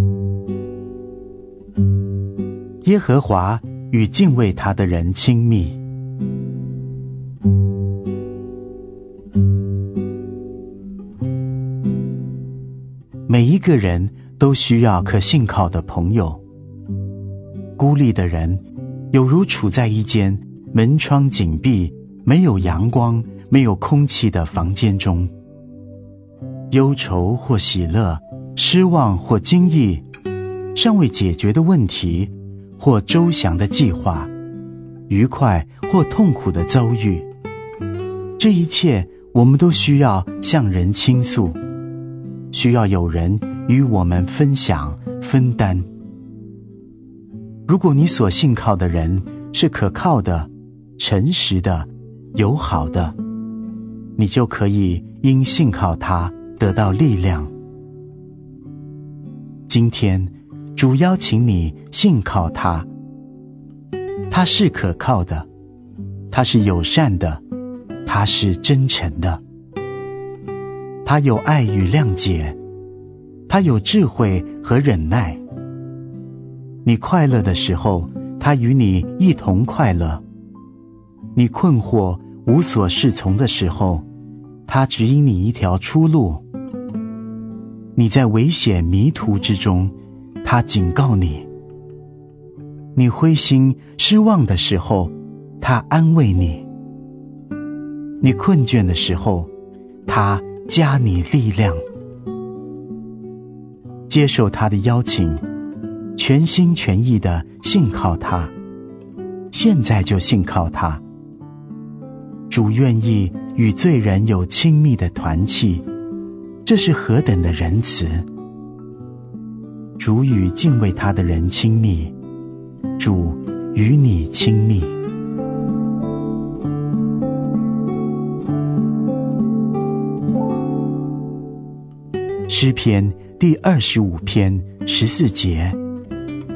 耶和华与敬畏他的人亲密。每一个人都需要可信靠的朋友。孤立的人，有如处在一间门窗紧闭、没有阳光、没有空气的房间中。忧愁或喜乐，失望或惊异，尚未解决的问题或周详的计划，愉快或痛苦的遭遇，这一切我们都需要向人倾诉。需要有人与我们分享、分担。如果你所信靠的人是可靠的、诚实的、友好的，你就可以因信靠他得到力量。今天，主邀请你信靠他，他是可靠的，他是友善的，他是真诚的。他有爱与谅解，他有智慧和忍耐。你快乐的时候，他与你一同快乐；你困惑无所适从的时候，他指引你一条出路；你在危险迷途之中，他警告你；你灰心失望的时候，他安慰你；你困倦的时候，他。加你力量，接受他的邀请，全心全意的信靠他。现在就信靠他。主愿意与罪人有亲密的团契，这是何等的仁慈！主与敬畏他的人亲密，主与你亲密。诗篇第二十五篇十四节：